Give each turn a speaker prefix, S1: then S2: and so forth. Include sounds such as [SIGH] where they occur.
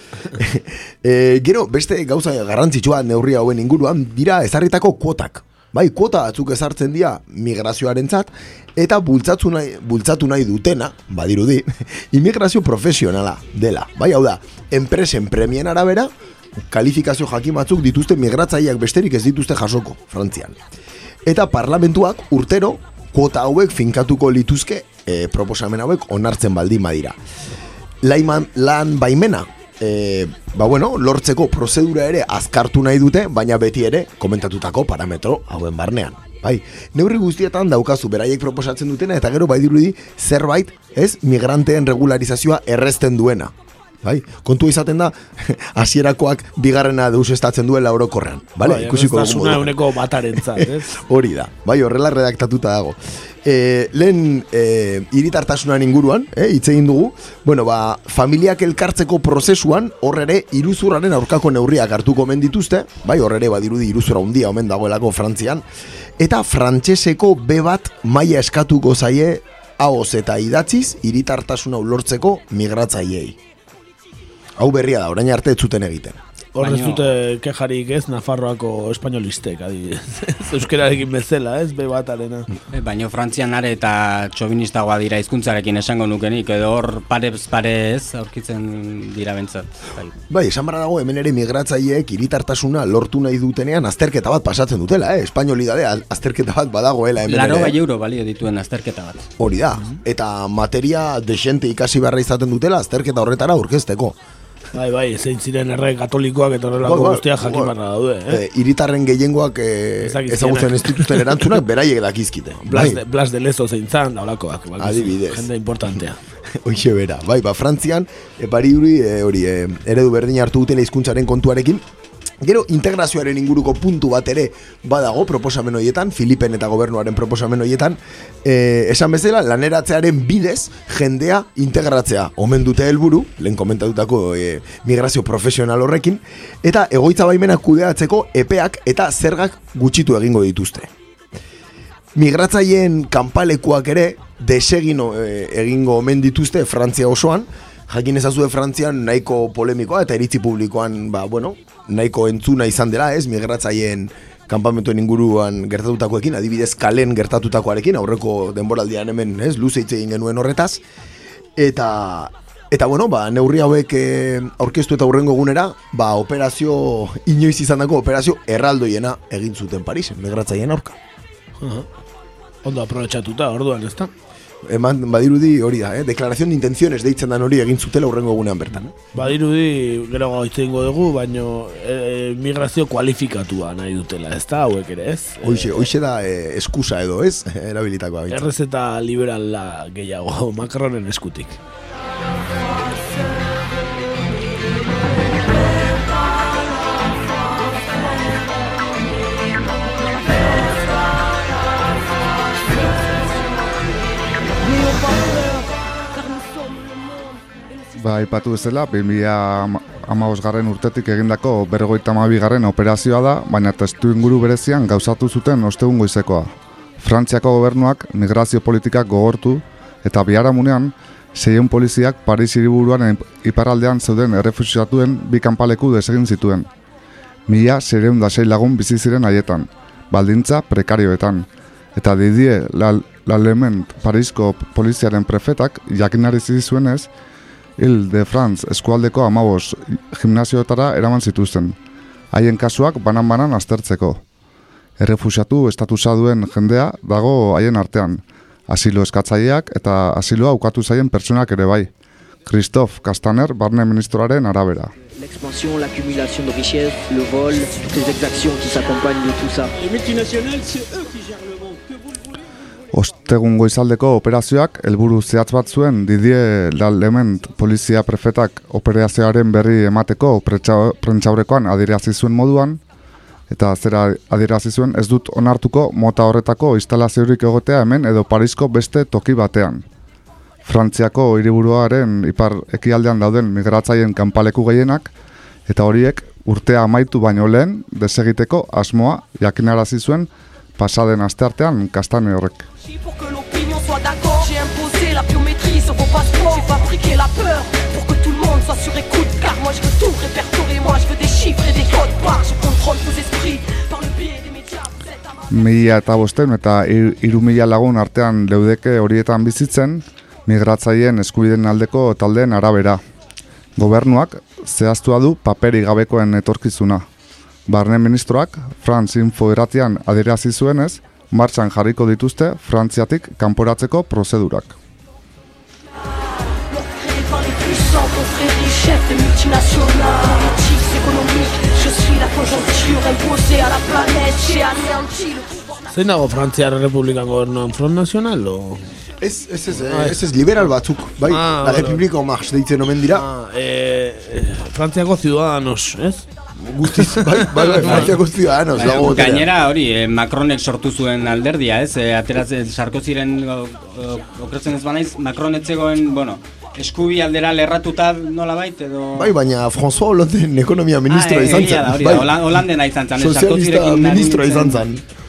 S1: [LAUGHS] e, gero, beste gauza garrantzitsua neurri hauen inguruan dira ezarritako kuotak. Bai, kuota batzuk ezartzen dira migrazioarentzat eta bultzatu nahi, bultzatu nahi dutena, badirudi, [LAUGHS] immigrazio profesionala dela. Bai, hau da, enpresen premien arabera, kalifikazio jakin batzuk dituzte migratzaileak besterik ez dituzte jasoko, Frantzian. Eta parlamentuak urtero kuota hauek finkatuko lituzke e, proposamen hauek onartzen baldin badira. Laiman, lan baimena, e, ba bueno, lortzeko prozedura ere azkartu nahi dute, baina beti ere komentatutako parametro hauen barnean. Bai, neurri guztietan daukazu beraiek proposatzen dutena eta gero bai dirudi zerbait, ez, migranteen regularizazioa errezten duena. Bai, kontua izaten da, [LAUGHS] hasierakoak bigarrena deusestatzen duela orokorrean. Vale,
S2: Bai,
S1: ikusiko dugu
S2: euneko batarentzat, [LAUGHS] ez?
S1: Hori da, bai, horrela redactatuta dago. E, lehen e, iritartasunan inguruan, e, hitz egin dugu, bueno, ba, familiak elkartzeko prozesuan, hor ere, iruzurraren aurkako neurriak hartuko omen dituzte, bai, hor ere, badirudi iruzura handia omen dagoelako Frantzian, eta frantseseko be bat maila eskatuko zaie, ahoz eta idatziz, iritartasuna ulortzeko migratzaileei. Hau berria da, orain arte ez zuten egiten.
S2: Hor ez
S3: Baino-
S2: dute kejarik ez Nafarroako espainolistek, adibidez. [LAUGHS] Euskerarekin bezala, ez, be batarena.
S3: Baino Frantzian are eta txobinistagoa dira hizkuntzarekin esango nukenik, edo hor parez pare ez aurkitzen dira bentsat. Bai.
S1: Bai, esan barra dago hemen ere migratzaileek hiritartasuna lortu nahi dutenean azterketa bat pasatzen dutela, eh? Espainolidade azterketa bat badagoela hemen
S3: Laro
S1: ere.
S3: bai euro balio dituen azterketa bat.
S1: Hori da, eta materia desente ikasi beharra izaten dutela azterketa horretara aurkezteko.
S2: Bai, bai, zein ziren erre katolikoak eta horrelako
S1: Bai, bai,
S2: guztiak jakin barra daude, eh?
S1: Eh, hiritarren gehiengoak eh, ezagutzen ez dituzten erantzunak [LAUGHS] beraiek dakizkite.
S2: Blas,
S1: Bai,
S2: de, Blas de Lezo zein zan, da holakoak. bakizu.
S1: Adibidez.
S2: Jende importantea. [LAUGHS]
S1: Hoxe bera, bai, ba, Frantzian, e, bari hori, e, hori, e, eredu berdin hartu dutela hizkuntzaren kontuarekin, Gero integrazioaren inguruko puntu bat ere badago proposamen horietan, Filipen eta gobernuaren proposamen horietan, e, esan bezala laneratzearen bidez jendea integratzea omen dute helburu, lehen komentatutako e, migrazio profesional horrekin, eta egoitza baimenak kudeatzeko epeak eta zergak gutxitu egingo dituzte. Migratzaileen kanpalekuak ere desegin e, egingo omen dituzte Frantzia osoan, jakin ezazue Frantzian nahiko polemikoa eta iritzi publikoan, ba, bueno, nahiko entzuna izan dela, ez, migratzaileen kanpamentuen inguruan gertatutakoekin, adibidez kalen gertatutakoarekin, aurreko denboraldian hemen, ez, luze hitz egin genuen horretaz, eta Eta bueno, ba, neurri hauek e, aurkeztu eta hurrengo egunera, ba, operazio, inoiz izandako operazio erraldoiena egin zuten Parisen, migratzaien aurka.
S2: Aha. Ondo aprobetxatuta, orduan, ezta?
S1: Eman, badirudi hori da, eh? deklarazion de intenciones deitzen dan hori egin zutela hurrengo egunean bertan. eh?
S2: Badirudi, gero gaitze ingo dugu, baino e, migrazio kualifikatua nahi dutela, ez da, hauek ere, ez?
S1: Hoixe, hoixe da eh, eskusa edo, ez? [LAUGHS] Erabilitakoa. behintzat.
S2: Errezeta liberala gehiago, [LAUGHS] Macronen eskutik.
S4: Ba, ipatu bezala, 2000 garren urtetik egindako berrogeita garren operazioa da, baina testu inguru berezian gauzatu zuten ostegun goizekoa. Frantziako gobernuak migrazio politikak gogortu eta biharamunean seien poliziak Paris hiriburuan iparraldean zeuden errefusiatuen bi kanpaleku desegin zituen. Mila zereun da lagun bizi ziren haietan, baldintza prekarioetan. Eta Didier Lalement Parisko poliziaren prefetak jakinarizi zuenez, Hil de France eskualdeko amabos gimnazioetara eraman zituzten. Haien kasuak banan-banan aztertzeko. Errefusiatu estatusa duen jendea dago haien artean. Asilo eskatzaileak eta asiloa ukatu zaien pertsonak ere bai. Christophe Castaner, barne ministroaren arabera.
S5: L'expansion, l'accumulation de richesses, le vol, toutes les exactions qui s'accompagnent de tout ça.
S6: Les multinationales, c'est eux
S4: Ostegun goizaldeko operazioak helburu zehatz bat zuen Didier Lalement polizia prefetak operazioaren berri emateko prentsaurrekoan adierazi zuen moduan eta zera adierazi zuen ez dut onartuko mota horretako instalaziorik egotea hemen edo Parisko beste toki batean. Frantziako hiriburuaren ipar ekialdean dauden migratzaien kanpaleku gehienak eta horiek urtea amaitu baino lehen desegiteko asmoa jakinarazi zuen pasaden asteartean kastane horrek.
S7: Pour que l'opinion soit d'accord, j'ai imposé la biométrie sur vos passeports. J'ai fabriqué la peur pour que tout le monde soit sur écoute. Car moi je veux tout répertorier, moi je veux des chiffres et des codes barres. Je contrôle vos esprits par le biais des médias.
S4: Mila eta bosten eta ir- hiru mila lagun artean leudeke horietan bizitzen, migratzaileen eskubideen aldeko taldeen arabera. Gobernuak zehaztua du paperi gabekoen etorkizuna. Barne ministroak, Franz Info irratian adierazi zuenez, martxan jarriko dituzte Frantziatik kanporatzeko prozedurak.
S2: Zein dago Frantziar Republikan gobernuan Front Nacional, o...
S1: Ez, ez, ez,
S2: Ah,
S1: ez, ez, liberal batzuk, bai,
S2: Ah,
S1: la Republiko Marx deitzen omen dira.
S2: Ah, eh, eh, Frantziako ciudadanos, ez?
S1: Guztiz, bai, bai, bai, Frantziako ciudadanos,
S3: Baina,
S1: dago boterea.
S3: gainera hori, eh, Macronek sortu zuen alderdia, ez? Eh, ateratzen Sarkoziren o- o- okretzen ez banaiz, Macron etzegoen, bueno, eskubi aldera lerratuta nolabait edo
S1: Bai, baina François Hollande ekonomia ministroa
S3: ah,
S1: izan zen. bai.
S3: da, Holan- Holandena izan zen,
S1: Sozialista ministroa izan zen.